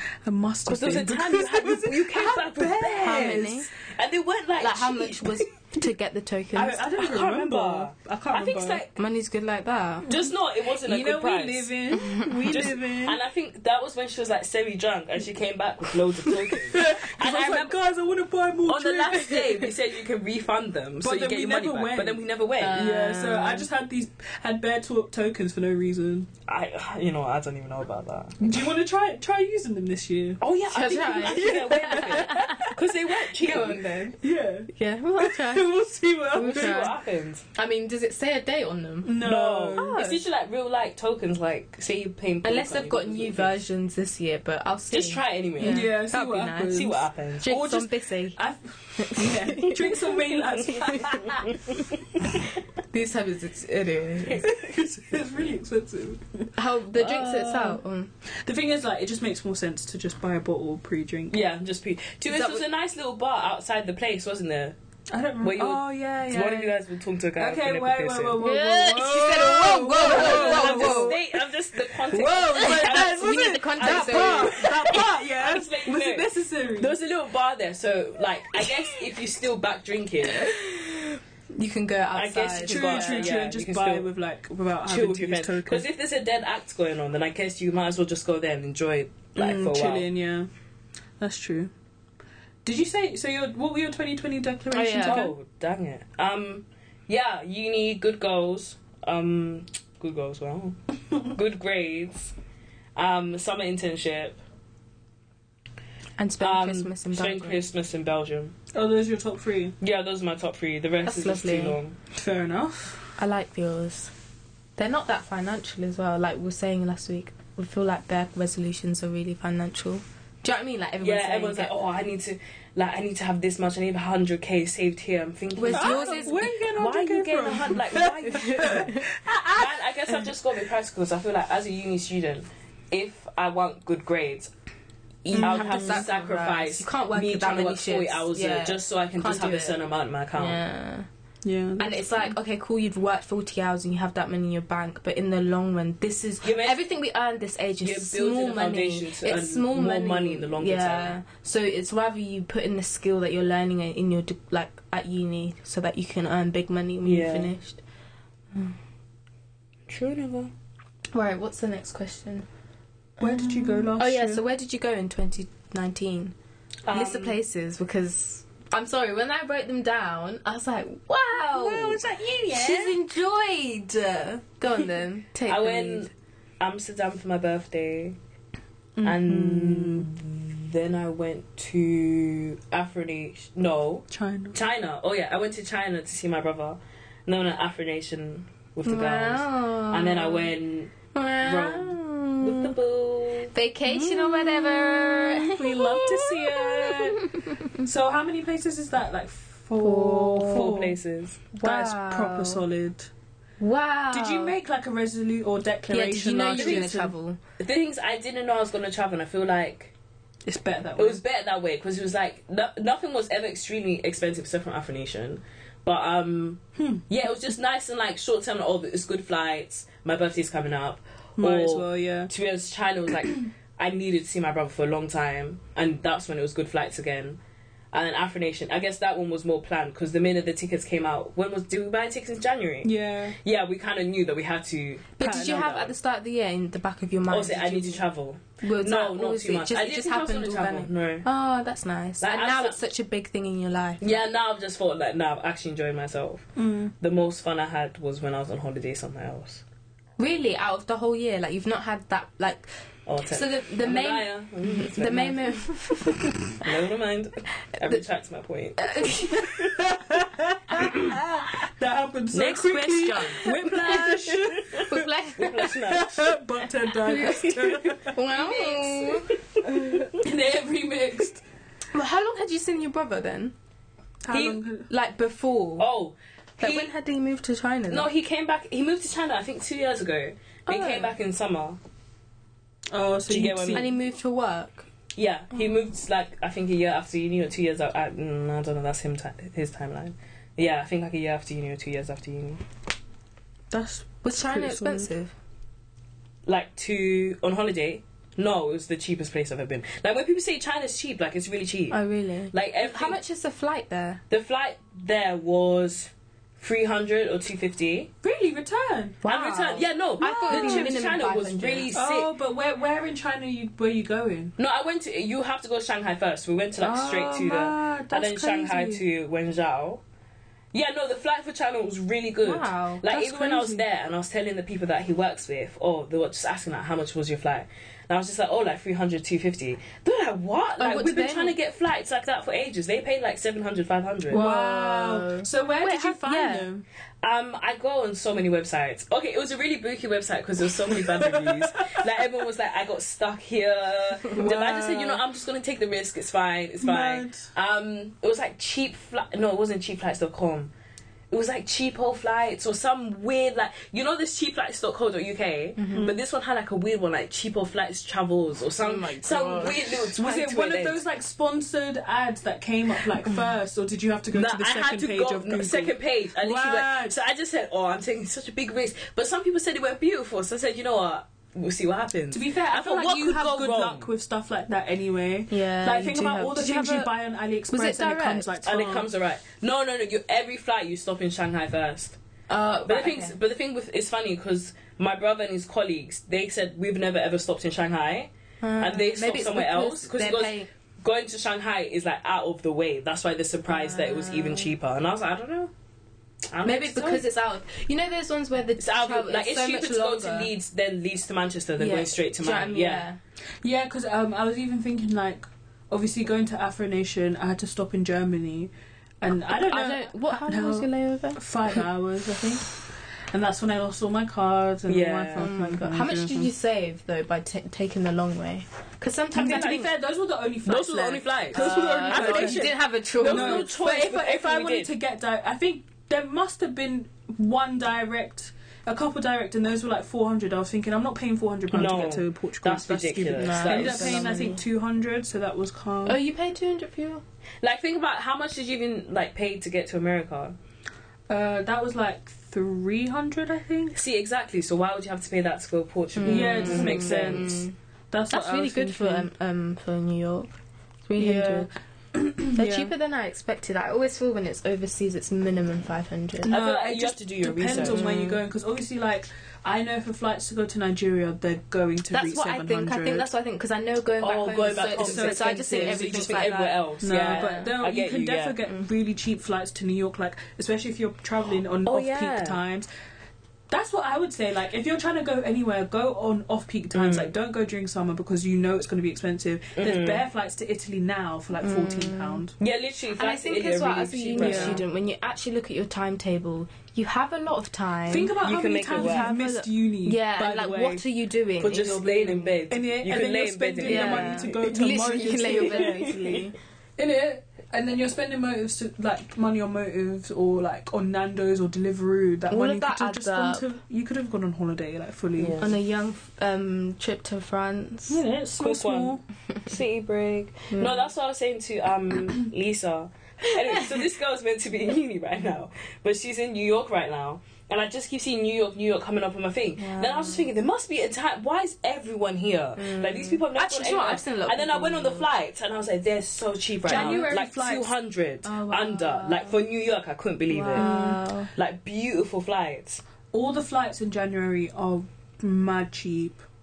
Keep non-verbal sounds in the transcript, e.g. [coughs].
I must have Because there was a been. time you, had, you came back with bears. How many? And they weren't like Like how cheap. much was to get the tokens? I, I don't I even can't remember. remember. I can't. I think it's remember. like Money's good like that. just not. It wasn't a you good know price. we live in. We Just- live in. And I think that was when she was like semi drunk and she came back with loads of [laughs] tokens. and I was I like, remember guys, I want to buy more. on the drinks." last day [laughs] we said you can refund them so But you then get we your money never back. went. Uh, But then we never went. Yeah, so I just had these had bear to- tokens for no reason. I, you know, I don't even know about that. Do you want to try try using them this year? Oh yeah, Shall I [laughs] think I? I can get away with [laughs] it because they weren't cheap. then. Yeah, [laughs] Yeah, well, I'll try. [laughs] we'll see what We'll happens. See what try. happens? Ah, I mean, does it say a date on them? No, Oh. It's usually like real like tokens. Like say you pay. Unless they've got new versions this year, but I'll see. Just try it anyway. Yeah. yeah, see That'd what be nice. happens. See what happens. Drinks Or just- on busy. I, yeah, [laughs] [laughs] drink some mainland. This time is ex- anyway. it's, it's really expensive. How the drinks Uh, itself? Um, The thing is, like, it just makes more sense to just buy a bottle pre-drink. Yeah, just pee. To Is this that was what- a nice little bar outside the place, wasn't there? I don't Where you- remember. Oh yeah, yeah. One of you guys will talk to a guy. Okay, who never wait, wait, pissed wait, in. wait, wait, Yeah, she said, whoa, whoa, whoa, I'm whoa, just, whoa. they- I'm just the [laughs] context. we need the context. That part, that part, yeah. Just let you Was know. [laughs] it necessary? There was a little bar there, so like I guess if you're still back drinking, You can go outside. I guess true, buy, uh, true, true. yeah, and you just can buy still with like without chill having with to your use friends. token. Because if there's a dead act going on, then I guess you might as well just go there and enjoy it, like Mm, for a while. chilling, yeah. That's true. Did you say so? Your what were your 2020 declarations? yeah. again? Oh dang it. Um, yeah, uni, good goals. Um, good goals. [laughs] Well, good grades. Um, summer internship. and spend Um, Christmas in spend Belgium. Christmas in Belgium. Oh, those are your top three. Yeah, those are my top three. The rest That's is just too lovely. long. Fair enough. I like yours. They're not that financial as well. Like we were saying last week, we feel like their resolutions are really financial. Do you know what I mean? Like everyone's yeah, saying everyone's that. like, oh, I need to, like, I need to have this much. I need 100k saved here. I'm thinking, Where's why yours is Where are you getting are 100K you getting a from? hundred? [laughs] Like, why? Man, I guess I've just got to be practical because I feel like as a uni student, if I want good grades. I'll "Oh, have, to sacrifice, You can't work me that trying to many work 40 shifts. hours Yeah. uh, just so I can Can't just have do a it. certain amount in my account. Yeah. Yeah. And it's like, okay, cool, you've worked 40 hours and you have that money in your bank, but in the long run, this is You're meant- everything we earn this age You're is building small a money. foundation It's to earn small more money. money in the longer yeah. term. So it's rather you put in the skill that you're learning in in your, de- like, at uni so that you can earn big money when Yeah. you're finished. True, never. Right, what's the next question? Where did you go last? Oh, yeah, year? so where did you go in 2019? Um, list of places because Um, I'm sorry, when I wrote them down, I was like, wow, Oh, like you, she's enjoyed. Go on [laughs] then, take I the went lead. Amsterdam for my birthday, and then I went to Afronation. No, China. China. Oh yeah, I went to China to see my brother. And then I went to Afronation with the girls, Wow. and then I went wow. with Mm. the boo. vacation or whatever. We love to see it. [laughs] So how many places is that? Like four. Four. Four places. That's Wow. proper solid. Wow. Did you make like a resolute or Yeah, did declaration you know last you were year? gonna travel? The things I didn't know I was gonna travel, and I feel like It's better that it way. was better that way because it was like no- nothing was ever extremely expensive except from Afronation. But um, Hmm. yeah, it was just nice and like short term. Like, oh, it's good flights. My birthday's coming up. Might as Or- well, yeah. To be honest, China was [coughs] like I needed to see my brother for a long time, and that's when it was good flights again. And then Afronation, I guess that one was more planned because the minute the tickets came out, when was did we buy tickets in January? Yeah. Yeah, we kind of knew that we had to. But Kinda did you know have that. at the start of the year in the back of your mind? Also, did I you- need to travel. was that- No, or not was too it much. Just, I it didn't just think I was happened gonna travel. organically. No. Oh, that's nice. Like, and I now sa- it's such a big thing in your life. Yeah, now I've just thought like now I've actually enjoyed myself. Mm. The most fun I had was when I was on holiday somewhere else. Really, out of the whole year, like you've not had that like. Oh, te- So the the I'm a main liar. Mm, [laughs] it's the like main mine. move. Never [laughs] mind. I retract my point. That happened so Next [laughs] quickly. question. Whiplash. We're [laughs] like, Let's [laughs] not- [laughs] but to digress. wow. They're remixed. Well, how long had you seen your brother then? How He- long? Like before? oh, like he- when had he moved to China? Then? no, he came back. He moved to China, I think, two years ago. But Oh. He came back in summer. Oh, so Do you you get what I see- and he moved for work. Yeah, Oh. he moved like I think a year after uni or two years. Out, I, mm, I don't know. That's him. Ti- his timeline. Yeah, I think like a year after uni or two years after uni. That's Was China pretty solid. expensive? Like to on holiday. No, it was the cheapest place I've ever been. Like when people say China's cheap, like it's really cheap. Oh, really? like every, How much is the flight there? The flight there was three hundred or two fifty. Really return. And return. Yeah, no. I thought it the was trip to minimum China was 500. really sick. Oh, but where where in China you where you going? No, I went to. You have to go to Shanghai first. We went to like straight Oh, to the. mad. And That's then Shanghai crazy. to Wenzhou. Yeah, no, the flight for China was really good. Wow, Like that's even when I was crazy. there and I was telling the people that he works with, oh, they were just asking like, how much was your flight? And I was just like, oh, like 300, 250. They're like, what? Oh, Like what we've do been they- trying to get flights like that for ages. They paid like 700, 500. Wow. So where Wait, did you have- find yeah. them? Um, I go on so many websites. Okay, it was a really booky website because there was so many bad [laughs] reviews. like everyone was like, "I got stuck here." But I just said, "You know, I'm just gonna take the risk. It's fine. It's fine." Mad. Um, it was like cheap flight. No, it wasn't cheapflights.com. It was like cheapo flights or some weird like you know this cheapflights.co.uk, Mm-hmm. but this one had like a weird one like cheapo flights travels or some some weird little. twang Oh Was it to one of then. those like sponsored ads that came up like first, or did you have to go No, to the I second had to page go of no, Google? second page. I literally went- What? so I just said, "Oh, I'm taking such a big risk." But some people said it went beautiful, so I said, "You know what? we'll see what happens. To be fair, feel I, feel like what you could have go good wrong? luck with stuff like that anyway. Yeah, like you think do about have- all the Did you things have you a- buy on AliExpress it and it comes direct? like and it twelve. comes alright. No, no, no. You every flight you stop in Shanghai first. Uh, But right, the thing, okay. but the thing with it's funny because my brother and his colleagues they said we've never ever stopped in Shanghai. and they Uh, stop it's somewhere because else, 'cause they're it goes- paying- Going to Shanghai is like out of the way. That's why they're surprised that it was even cheaper. And I was like, I don't know. I don't Maybe think so. because it's out. Of, you know those ones where the it's out of, travel like is it's so cheaper much to go to longer? Leeds than Leeds to Manchester than Yeah. going straight to Do you know what I Manchester. mean? yeah. Yeah, because um, I was even thinking like, obviously going to Afro Nation, I had to stop in Germany, and I don't know what? How long was No. your layover? [laughs] five hours I think, and that's when I lost all my cards and all my Yeah. stuff like that. Oh How much did you save though by ta taking the long way? Because sometimes Yeah, I to be think fair, those were the only flights. Those were the only left. flights. Those were the only Uh, flights. I think you didn't have a choice. There was no choice, But if, but if I everything we wanted did. to get direct, I think there must have been one direct, a couple direct, and those were like 400. I was thinking, I'm not paying 400 pounds to No, get to Portugal. That's, stupid. ridiculous. Nah. I That ended up is- so paying, I much think, money. 200, so that was calm. Oh, you paid two hundred for you? like think about how much did you even like pay to get to America? Uh, that was like 300, I think. See exactly. So why would you have to pay that to go to Portugal? Mm. Yeah, it doesn't make sense. That's, That's what I really was good for thinking. um, um for New York. Three hundred. They're [clears throat] Yeah. cheaper than I expected. I always feel when it's overseas, it's minimum five hundred. No, I feel like it you just have to do your Depends research. on where you're going, because obviously, like, I know for flights to go to Nigeria, they're going to That's reach what I 700. think. I think that's what I think because I know going back Oh, home going is back so home, expensive, so so I just think expensive. So you everything's just think like everywhere that. else. No, yeah. but I no, you get can you, yeah. definitely Mm. get really cheap flights to New York, like especially if you're traveling on Oh, off-peak yeah. times. That's what I would say. Like, if you're trying to go anywhere, go on off-peak Mm. times. Like, don't go during summer because you know it's going to be expensive. Mm-hmm. There's bare flights to Italy now for like Mm. fourteen pound. Yeah, literally. And I flights to think India as well, really as a cheap uni right now. student, when you actually look at your timetable, you have a lot of time. Think about You how can many make it times work. you've missed uni. yeah, by and, like the way. what are you doing? For in just your- laying in bed. And yeah, you and can then lay you're in bed. spending in your Italy. money to go [laughs] to Literally, you can lay your bed [laughs] Maldives. in Italy. in it, and then you're spending motives to like money on motives or like on Nando's or Deliveroo. That All money of that could have adds just gone up. to. You could have gone on holiday like fully. Yeah. on a young um, trip to France. Yeah, it's so Quick small. one. City break. No, that's what I was saying [clears throat] to um Lisa. Anyway, so this girl's meant to be in uni right now, but she's in New York right now, and I just keep seeing New York, New York coming up on my thing. Then I was just thinking, there must be a time. Why is everyone here? Like these people have never Actually, gone do you know what? anywhere. I've seen a lot of And then I people went in on the New flight, and I was like, they're so cheap right January now, like flights. two hundred Oh, wow. under. Like for New York, I couldn't believe Wow. it. Like beautiful flights. All the flights in January are mad cheap,